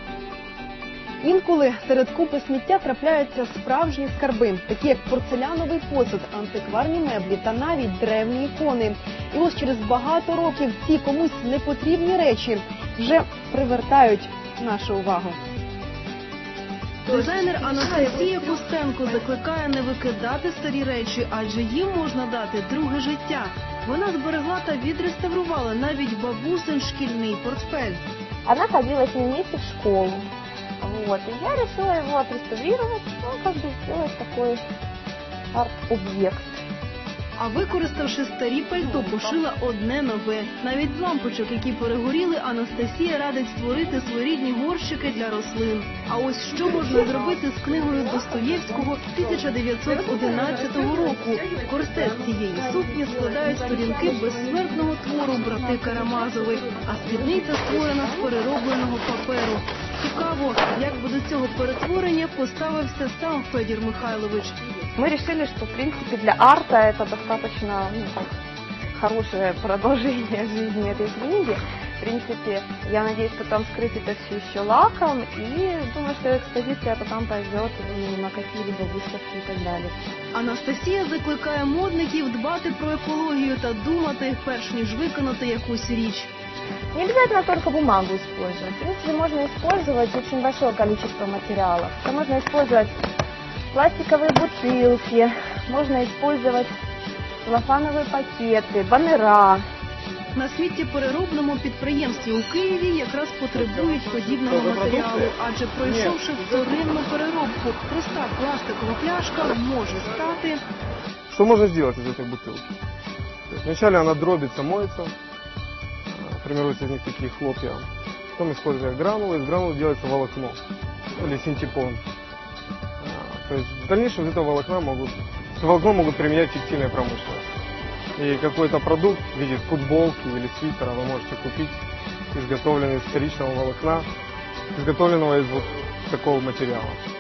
Інколи серед купи сміття трапляються справжні скарби, такі як порцеляновий посуд, антикварні меблі та навіть древні ікони. І ось через багато років ці комусь непотрібні речі вже привертають нашу увагу. Дизайнер Анастасія Костенко закликає не викидати старі речі, адже їм можна дати друге життя. Вона зберегла та відреставрувала навіть бабусин шкільний портфель. Она ходила с ним вместе в школу. Вот. И я решила его отреставрировать, ну, как бы сделать такой арт-объект. А використавши старі пальто, пошила одне нове. Навіть з лампочок, які перегоріли, Анастасія радить створити своєрідні горщики для рослин. А ось що можна зробити з книгою Достоєвського 1911 року. Корсет цієї сукні складають сторінки безсмертного твору брати Карамазови, а спідниця створена з переробленого паперу. Цікаво, як би до цього перетворення поставився сам Федір Михайлович. мы решили, что в принципе для арта это достаточно ну, так, хорошее продолжение жизни этой книги. В принципе, я надеюсь, что там скрыть это все еще лаком, и думаю, что экспозиция то там пойдет на какие-либо выставки и так далі. Анастасія закликає модників дбати про екологію та думати, перш ніж виконати якусь річ. Не обязательно только бумагу использовать. В принципе, можно использовать очень большое количество материалов. Это можно использовать пластиковые бутылки, можно использовать лафановые пакеты, баннера. На світі переробному підприємстві у Києві якраз потребують подібного матеріалу, адже пройшовши вторинну переробку, проста пластикова пляшка може стати. Что можно сделать из этой бутылки? То есть вначале она дробится, моется, а, формируются из них такие хлопья. Потом используя гранулы, из волокно или синтепон. То есть в дальнейшем из этого волокна могут, волокно могут применять в текстильной промышленности. И какой-то продукт в виде футболки или свитера вы можете купить, изготовленный из вторичного волокна, изготовленного из вот такого материала.